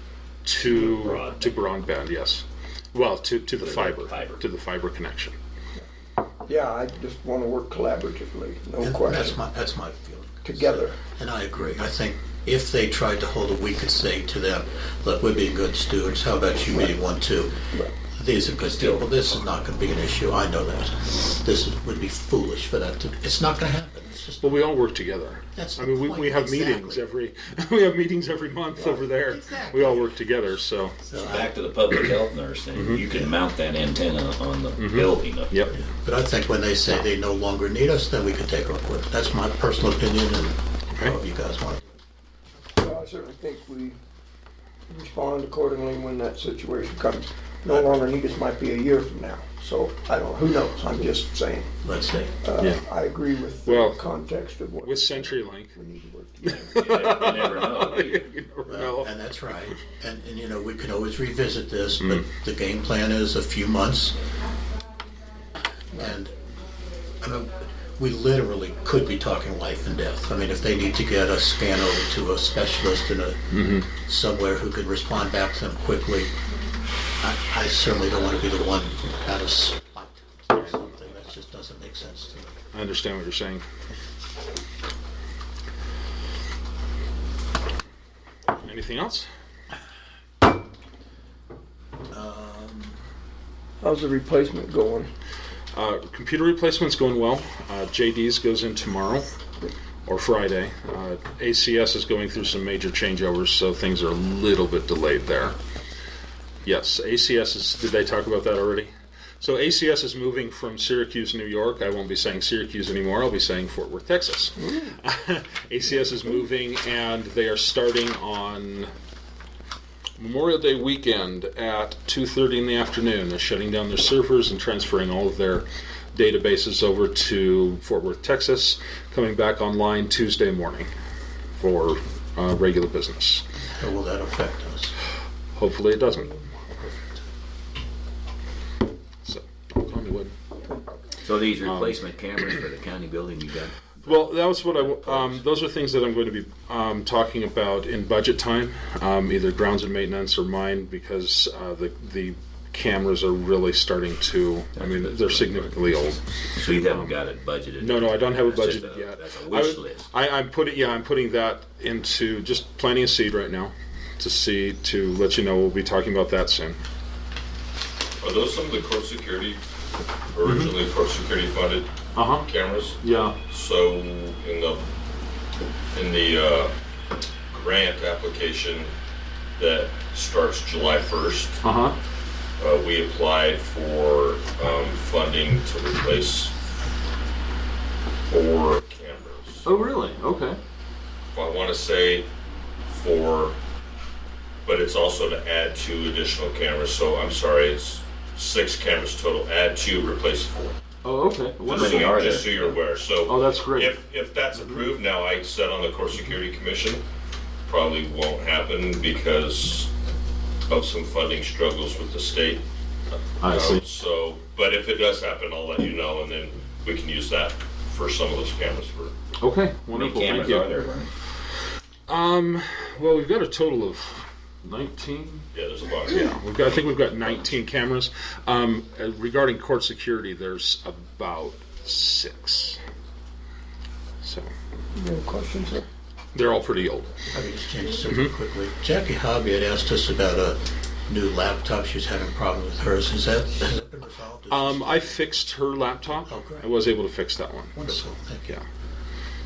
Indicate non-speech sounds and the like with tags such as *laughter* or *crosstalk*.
to Broadband. to broadband. Yes, well, to to the fiber, fiber. to the fiber connection. Yeah, I just want to work collaboratively, no That's question, my, that's my feeling. together. And I agree. I think if they tried to hold it, we could say to them, look, we're being good students. How about you being one too? These are good people. This is not going to be an issue. I know that. This is- would be foolish for that to, it's not going to happen. It's just, Well, we all work together. That's I mean, we, the we point, have meetings every *laughs* we have meetings every month over there. Exactly. We all work together. So so I- Back to the public health nurse thing, you can mount that antenna on the building. up Mm-hmm. yep. but I think when they say they no longer need us, then we can take our quit. That's my personal opinion and however you guys want. So I certainly think we respond accordingly when that situation comes. No longer need us might be a year from now, so I don't, who knows, I'm just saying. Let's see. Uh, Yeah. I agree with Well, the context of what. With CenturyLink, *laughs* We need to work together. there. You never- you never know. you never know. And that's right. And, and you know, we can always revisit this, but the game plan is a few months. And, I mean, we literally could be talking life and death. I mean, if they need to get a scan over to a specialist in a, somewhere who can respond back to them quickly, I, I certainly don't want to be the one out of spot or something. That just doesn't make sense to me. I understand what you're saying. Anything else? How's the replacement going? Uh, computer replacement's going well. Uh, JD's goes in tomorrow or Friday. Uh, ACS is going through some major changeovers, so things are a little bit delayed there. Yes, ACS is. Did they talk about that already? So ACS is moving from Syracuse, New York. I won't be saying Syracuse anymore. I'll be saying Fort Worth, Texas. *laughs* ACS is moving, and they are starting on Memorial Day weekend at 2:30 in the afternoon. They're shutting down their servers and transferring all of their databases over to Fort Worth, Texas. Coming back online Tuesday morning for uh, regular business. How will that affect us? Hopefully, it doesn't. So, knock on wood. So these Um, replacement cameras for the county building, you got, Well, that was what I. w- Um, those are things that I'm going to be um, talking about in budget time, um, either grounds and maintenance or mine, because uh, the the cameras are really starting to. I mean, they're significantly old. so you haven't got it budgeted? No, no, I don't have a That's just budget a- yet. That's a I wish would- list. I, I'm putting. Yeah, I'm putting that into just planting a seed right now to see to let you know we'll be talking about that soon. Are those some of the court security, originally court security funded Uh huh. cameras? Yeah. So in the, in the uh, grant application that starts July 1st, Uh huh. uh, we applied for um, funding to replace four cameras. Oh, really? Okay. I want to say four, but it's also to add two additional cameras, so I'm sorry, it's six cameras total, add two, replace four. Oh, okay. Just so many are you- just so there? you're aware, Oh, so that's great. if, if that's approved, now I said on the Core Security Commission, probably won't happen because of some funding struggles with the state. I see. Um, So, but if it does happen, I'll let you know, and then we can use that for some of those cameras for How Okay. many Wonderful. Thank cameras you. are there, Vernon? Um, well, we've got a total of 19. Yeah, there's a lot. Yeah, we've got, I think we've got 19 cameras. Um, uh, regarding court security, there's about six. So No questions there? they're all pretty old. I mean, just change the subject quickly. Jackie Hobby had asked us about a new laptop. She was having a problem with hers. Is that, has that been resolved? Is Um, I fixed her laptop. Oh, great. I was able to fix that one. Wonderful, thank you. Yeah.